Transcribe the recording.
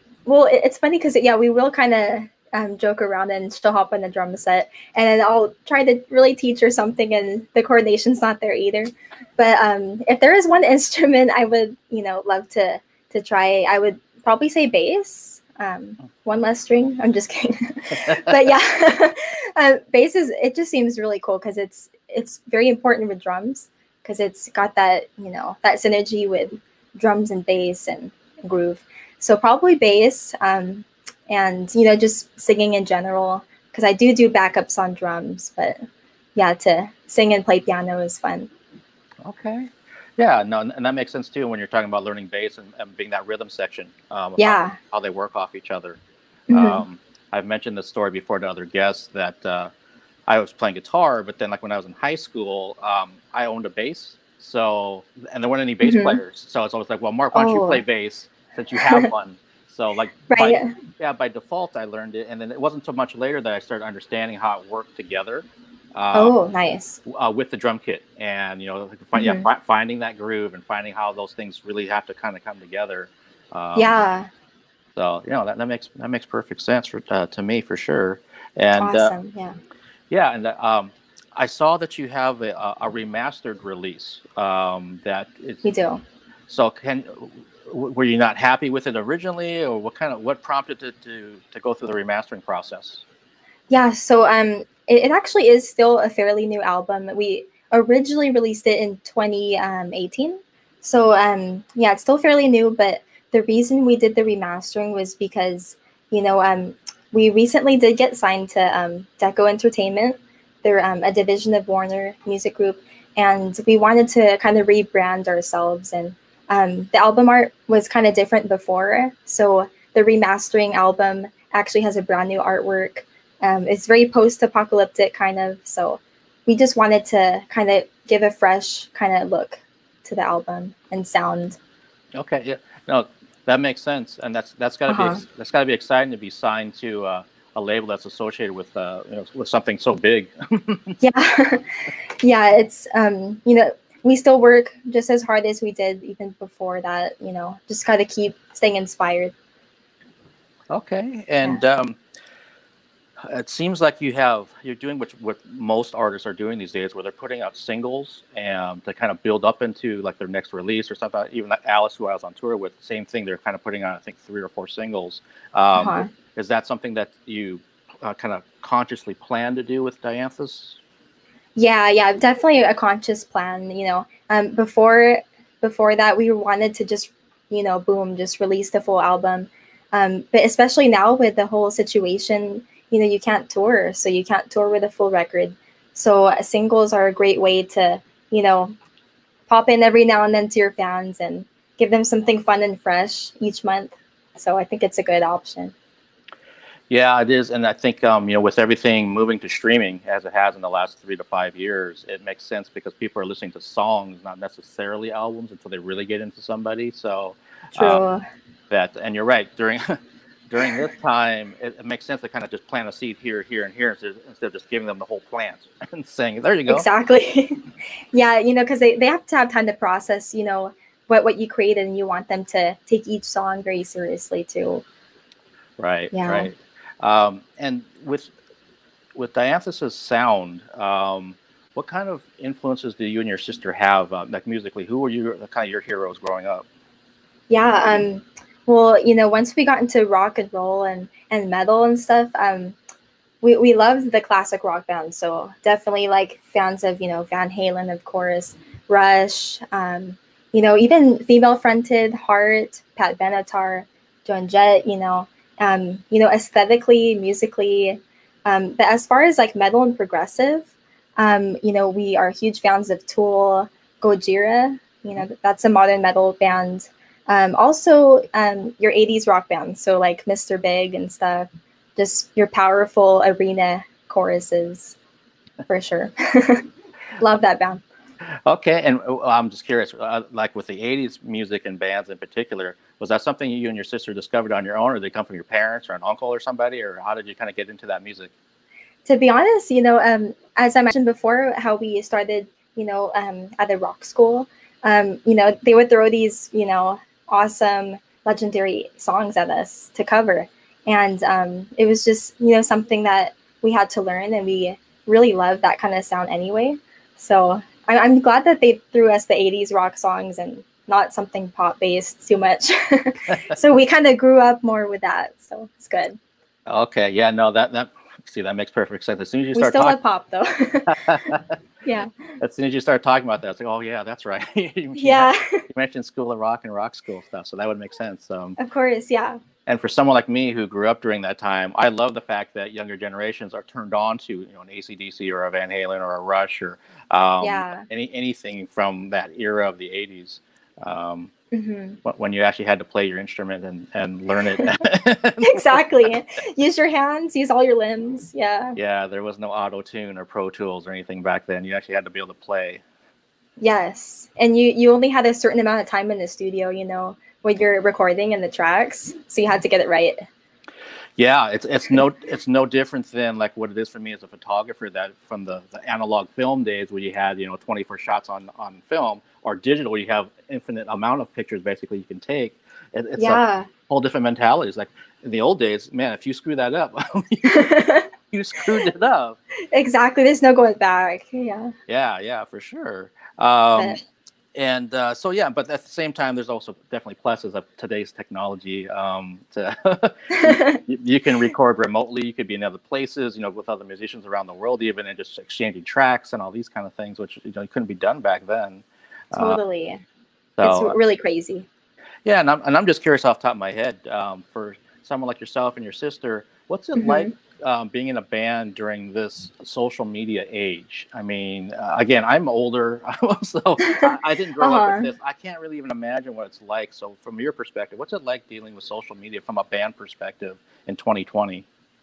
well, it's funny because yeah, we will kind of um, joke around and she'll hop on the drum set and then I'll try to really teach her something and the coordination's not there either. But um, if there is one instrument I would, you know, love to to try, I would probably say bass. Um, one less string. I'm just kidding. but yeah, uh, bass is it just seems really cool because it's it's very important with drums because it's got that you know that synergy with drums and bass and groove. So probably bass. Um, and you know just singing in general because I do do backups on drums, but yeah, to sing and play piano is fun. Okay. Yeah, no, and that makes sense too when you're talking about learning bass and, and being that rhythm section. Um, yeah. How, how, they work off each other. Mm-hmm. Um, I've mentioned this story before to other guests that uh, I was playing guitar, but then like when I was in high school, um, I owned a bass. So, and there weren't any bass mm-hmm. players. So it's always like, well, Mark, why don't oh. you play bass since you have one? So like, right. by, yeah, by default I learned it, and then it wasn't so much later that I started understanding how it worked together. Um, oh, nice. Uh, with the drum kit, and you know, find, mm-hmm. yeah, finding that groove and finding how those things really have to kind of come together. Um, yeah. So you know that, that makes that makes perfect sense for, uh, to me for sure. And uh, awesome. Uh, yeah. Yeah, and uh, um, I saw that you have a, a remastered release um, that is. We do. So can were you not happy with it originally, or what kind of what prompted it to to go through the remastering process? Yeah, so um, it, it actually is still a fairly new album. We originally released it in 2018, so um, yeah, it's still fairly new. But the reason we did the remastering was because you know um, we recently did get signed to um, Deko Entertainment. They're um, a division of Warner Music Group, and we wanted to kind of rebrand ourselves. And um, the album art was kind of different before, so the remastering album actually has a brand new artwork. Um, it's very post-apocalyptic kind of, so we just wanted to kind of give a fresh kind of look to the album and sound. Okay, yeah, no, that makes sense, and that's that's got to Uh-huh. be that's got to be exciting to be signed to uh, a label that's associated with uh, you know, with something so big. Yeah, yeah, it's um, you know, we still work just as hard as we did even before that. You know, just gotta keep staying inspired. Okay, and um, it seems like you have you're doing what what most artists are doing these days, where they're putting out singles and to kind of build up into like their next release or something. Even like Alice, who I was on tour with, same thing. They're kind of putting out I think three or four singles. Um, Uh-huh. Is that something that you uh, kind of consciously plan to do with Dianthus? Yeah, yeah, definitely a conscious plan. You know, um, before before that, we wanted to just you know, boom, just release the full album. Um, but especially now with the whole situation, you know, you can't tour, so you can't tour with a full record. So uh, singles are a great way to, you know, pop in every now and then to your fans and give them something fun and fresh each month. So I think it's a good option. Yeah, it is, and I think um, you know, with everything moving to streaming as it has in the last three to five years, it makes sense because people are listening to songs, not necessarily albums, until they really get into somebody. So True. Um, that, and you're right. During during this time, it, it makes sense to kind of just plant a seed here, here, and here instead, instead of just giving them the whole plant and saying, "There you go." Exactly. yeah, you know, because they, they have to have time to process, you know, what, what you created and you want them to take each song very seriously too. Right. Yeah. Right. Um, and with with Dianthus's sound, um, what kind of influences do you and your sister have, uh, like musically? Who were you, kind of your heroes growing up? Yeah. Um. Well, you know, once we got into rock and roll and and metal and stuff, um, we we loved the classic rock bands. So definitely like fans of you know Van Halen, of course, Rush. Um, you know, even female fronted Heart, Pat Benatar, Joan Jett. You know, um, you know, aesthetically, musically. Um, but as far as like metal and progressive, um, you know, we are huge fans of Tool, Gojira. You know, that's a modern metal band. Um, also, um, your 80s rock bands, so like Mr. Big and stuff, just your powerful arena choruses for sure. Love that band. Okay, and uh, I'm just curious, uh, like with the '80s music and bands in particular, was that something you and your sister discovered on your own, or did they come from your parents or an uncle or somebody, or how did you kind of get into that music? To be honest, you know, um, as I mentioned before, how we started, you know, um, at the rock school, um, you know, they would throw these, you know, awesome, legendary songs at us to cover. And um, it was just, you know, something that we had to learn and we really loved that kind of sound anyway. So I- I'm glad that they threw us the 80s rock songs and not something pop based too much. so we kind of grew up more with that. So it's good. Okay, yeah, no, that that see that makes perfect sense. As soon as you start. We start still talking, pop though. yeah. as soon as you start talking about that, it's like, oh yeah, that's right. you, Yeah. you mentioned School of Rock and Rock School stuff, so that would make sense. Um, Of course. Yeah. And for someone like me who grew up during that time, I love the fact that younger generations are turned on to you know an ACDC or a Van Halen or a Rush or um, Yeah. any anything from that era of the '80s. Um, hmm when you actually had to play your instrument and, and learn it. exactly. use your hands, use all your limbs. Yeah. yeah, there was no auto tune or Pro Tools or anything back then. You actually had to be able to play. Yes. And you you only had a certain amount of time in the studio, you know, when you're recording and the tracks. So you had to get it right. Yeah, it's it's no it's no different than like what it is for me as a photographer. That from the, the analog film days where you had you know 24 shots on on film or digital, you have infinite amount of pictures basically you can take. It, it's a yeah. whole different mentality. It's like in the old days, man, if you screw that up, you screwed it up. exactly. There's no going back. Yeah. Yeah, yeah, for sure. Um, But- and uh, so yeah, but at the same time, there's also definitely pluses of today's technology. Um, to you, you can record remotely. You could be in other places, you know, with other musicians around the world, even and just exchanging tracks and all these kind of things, which you know couldn't be done back then. Uh, totally. so it's really crazy. yeah, and I'm, and I'm just curious off the top of my head, um, for someone like yourself and your sister, What's it Mhm. like um, being in a band during this social media age? I mean, uh, again, I'm older, so I, I didn't grow up Uh-huh. with this. I can't really even imagine what it's like. So, from your perspective, what's it like dealing with social media from a band perspective in 2020?